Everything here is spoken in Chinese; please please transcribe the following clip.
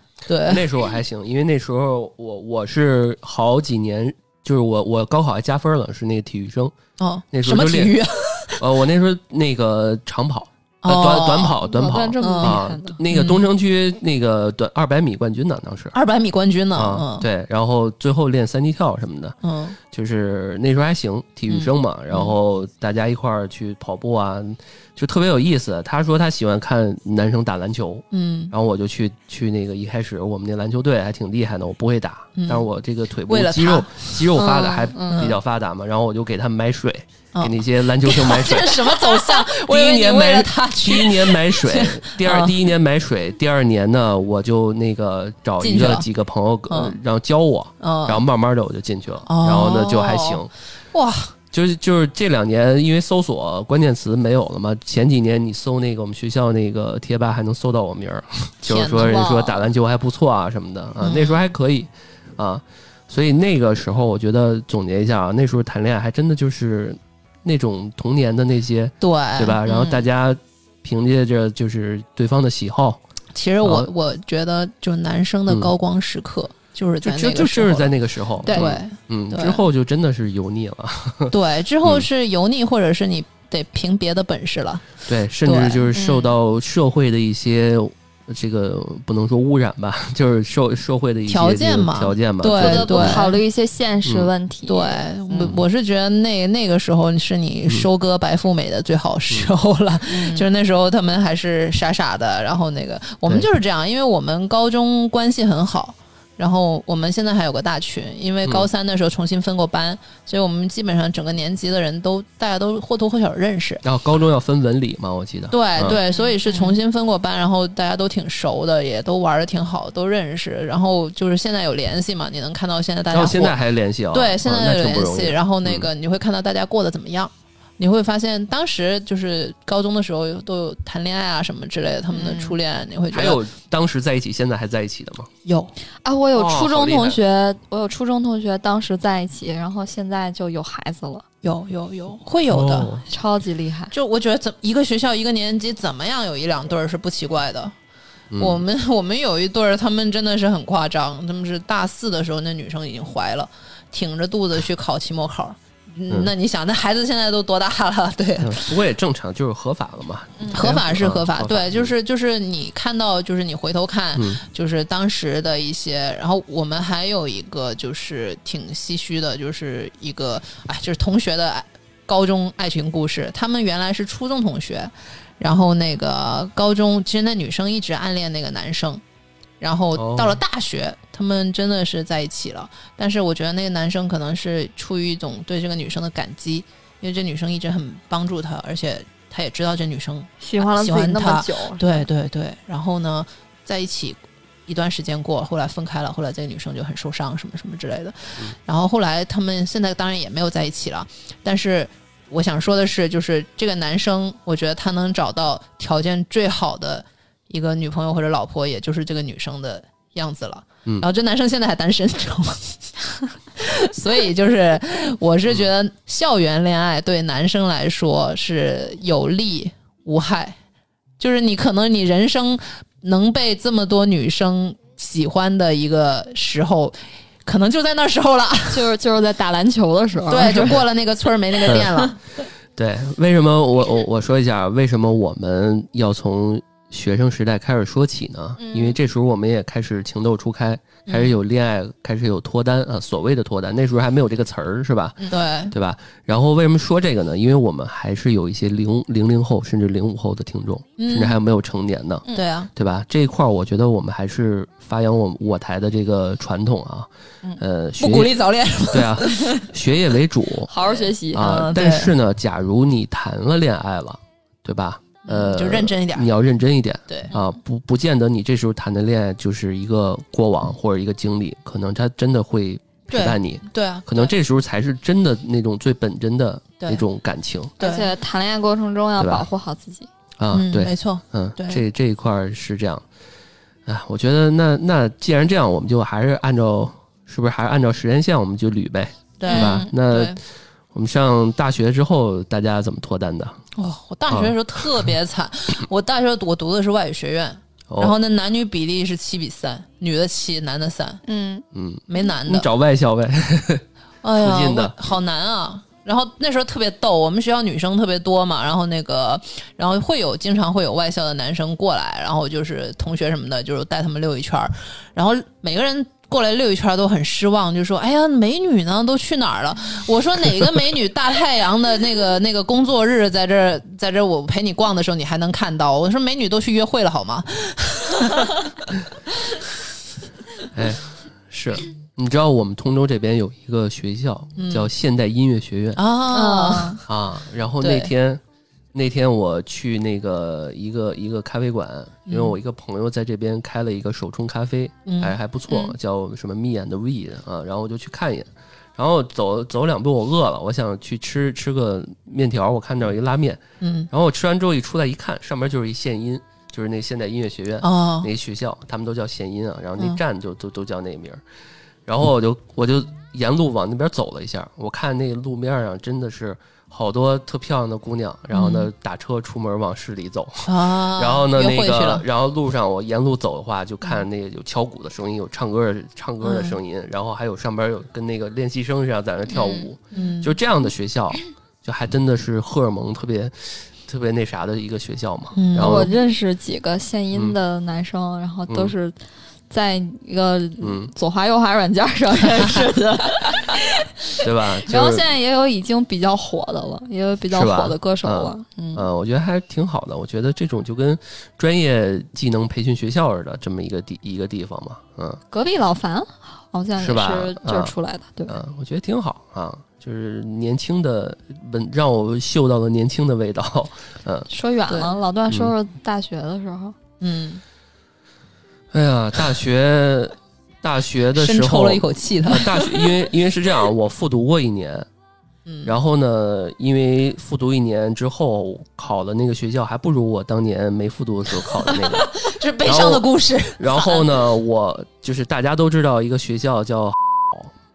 对，那时候我还行，因为那时候我我是好几年，就是我我高考还加分了，是那个体育生。哦，那时什候么就体练育啊？呃，我那时候那个长跑，呃、哦短短跑短跑老段这么厉害啊呢，，那个嗯东城区那个短二百米冠军呢，当时二百米冠军呢？啊嗯，，对，然后最后练三级跳什么的，嗯就是那时候还行，体育生嘛，然后大家一块儿去跑步啊，就特别有意思。他说他喜欢看男生打篮球，嗯，然后我就去去那个一开始我们那篮球队还挺厉害的，我不会打，嗯但是我这个腿部为了肌肉他肌肉发达还嗯比较发达嘛，然后我就给他们买水，哦给那些篮球生买水 这。是什么走向？我以 第一为你年为买了他第去一年 买水，第二啊第一年买水，第二年呢我就那个找一进去个了几个朋友，呃嗯然后教我，然后嗯，慢慢的我就进去了，哦然后呢就还行。哇，就是就是这两年，因为搜索关键词没有了嘛，前几年你搜那个我们学校那个贴吧还能搜到我名儿， 就是说天人哪说打篮球还不错啊什么的啊嗯，那时候还可以啊，所以那个时候我觉得总结一下啊，那时候谈恋爱还真的就是那种童年的那些对对吧？然后嗯大家凭借着就是对方的喜好，其实我、啊我觉得，就男生的高光时刻，就是就在那就个就时是候在那个时候，对对嗯，对之后就真的是油腻了，对之后嗯是油腻，或者是你得凭别的本事了。对，甚至对就是受嗯到社会的一些。这个不能说污染吧， 就是社社会的一些条件这个嘛条件嘛，对不得不对考虑一些现实问题。嗯对，我我是觉得那那个时候是你收割白富美的最好时候了。嗯就是那时候他们还是傻傻的，然后那个我们对就是这样，因为我们高中关系很好，然后我们现在还有个大群，因嗯为高三的时候重新分过班，所以我们基本上整个年级的人都大家都或多或少认识。然后高中要分文理嘛，我记得。对对，所以是嗯重新分过班，然后大家都挺熟的，也都玩的挺好，都认识，然后就是现在有联系嘛，你能看到现在大然家后现活在还联系啊？对，现啊在那有挺不联容系，易。然后那个你会看到大家过得怎么样。你会发现，当时就是高中的时候都有谈恋爱啊什么之类的，他们的嗯初恋，你会觉还得有当时在一起，现在还在一起的吗？有啊，我有哦初好中厉害同学，我有初中同学当时在一起，然后现在就有孩子了，有有有会有的。哦超级厉害。就我觉得怎一个学校一个年级怎么样有一两对儿是不奇怪的。嗯我们 我们有一对儿，他们真的是很夸张，他们是大四的时候，那女生已经怀了，挺着肚子去考期末考，嗯那你想，那孩子现在都多大了？对，嗯不过也正常，就是合法了嘛。嗯嗯合法是合法，合法对，就是就是你看到，就是你回头看，嗯就是当时的一些，然后我们还有一个就是挺唏嘘的，就是一个哎，就是同学的爱高中爱情故事，他们原来是初中同学，然后那个高中其实那女生一直暗恋那个男生，然后到了哦大学，他们真的是在一起了，但是我觉得那个男生可能是出于一种对这个女生的感激，因为这女生一直很帮助他，而且他也知道这女生喜欢了自喜欢己那他么久，对对对，然后呢，在一起一段时间过，后来分开了，后来这个女生就很受伤，什么什么之类的。然后后来他们现在当然也没有在一起了，但是我想说的是，就是这个男生，我觉得他能找到条件最好的一个女朋友或者老婆，也就是这个女生的样子了。嗯然后这男生现在还单身，你知道吗？ 所以就是，我是觉得校园恋爱对男生来说是有利无害，就是你可能你人生能被这么多女生喜欢的一个时候，可能就在那时候了。 啊就是就是在打篮球的时候，对，就过了那个村儿没那个店 了。对，为什么我我我说一下，为什么我们要从学生时代开始说起呢？嗯因为这时候我们也开始情窦初开，开始有恋爱，开始有脱单嗯啊，所谓的脱单，那时候还没有这个词儿，是吧？对，对吧？然后为什么说这个呢？因为我们还是有一些零零零后甚至零五后的听众，嗯甚至还有没有成年的，对啊，对吧？这一块儿，我觉得我们还是发扬我我台的这个传统啊，呃，学嗯不鼓励早恋。对 啊，学业为主， 好好学习。啊嗯，但对是呢，假如你谈了恋爱了，对吧？呃，嗯就认真一点你要认真一点对，啊，不不见得你这时候谈的恋爱就是一个过往或者一个经历，可能它真的会陪伴你，对啊，嗯可能这时候才是真的那种最本真的对那种感情对而，且谈恋爱过程中要对吧保护好自己，啊，嗯，对，没错，嗯，对这这一块儿是这样。啊，我觉得那那既然这样，我们就还是按照是不是还是按照时间线我们就捋呗。对是吧嗯那对我们上大学之后，大家怎么脱单的？哦，我大啊学的时候特别 惨，我大学我读的是外语学院，哦、然后那男女比例是七比三，女的七，男的三，嗯，嗯，没男你的。找外校呗。哎呀附近的我好难啊。然后那时候特别逗，我们学校女生特别多嘛，然后那个，然后会有经常会有外校的男生过来，然后就是同学什么的，就是带他们溜一圈儿，然后每个人过来溜一圈儿都很失望，就说：“哎呀，美女呢？都去哪儿了？”我说：“哪个美女大太阳的那个 那个工作日在这儿在这儿我陪你逛的时候你还能看到？”我说：“美女都去约会了好吗哎，是，你知道我们通州这边有一个学校叫现代音乐学院、？”嗯嗯啊，啊，然后对那天那天我去那个一个一个咖啡馆，因为我一个朋友在这边开了一个手冲咖啡，嗯还还不错，叫什么 Me and We 啊，然后我就去看一眼。然后走走两步，我饿了，我想去吃吃个面条。我看到一拉面，嗯，然后我吃完之后一出来一看，上面就是一现音，就是那现代音乐学院。哦，那学校，他们都叫县音啊，然后嗯那站就都、都叫那名儿。然后我就我就沿路往那边走了一下，我看那路面上真的是好多特漂亮的姑娘，然后呢、打车出门往市里走，嗯啊，然后呢约那会去个了，嗯然后路上我沿路走的话，就看那个有敲鼓的声音，有唱歌的唱歌的声音，然后还有上边有跟那个练习生一样在那跳舞，嗯，就这样的学校，就还真的是荷尔蒙特别特别那啥的一个学校嘛。嗯然后嗯我认识几个献音的男生，然后都是在一个嗯，左滑右滑软件上 认识的，对吧？然后就是现在也有已经比较火的了，也有比较是吧火的歌手了，嗯，嗯，我觉得还挺好的。我觉得这种就跟专业技能培训学校似的，这么一个地一个地方嘛，嗯隔壁老樊好像也是是吧就是出来的，对吧？嗯，我觉得挺好啊，就是年轻的本让我嗅到了年轻的味道。嗯说远对了，老段说说大学的时候，嗯。哎呀，大学大学的时深抽候，了一口气，他呃大学因为因为是这样，我复读过一年，嗯然后呢，因为复读一年之后考的那个学校还不如我当年没复读的时候考的那 个。这是悲伤的故事。然后呢，我就是大家都知道一个学校叫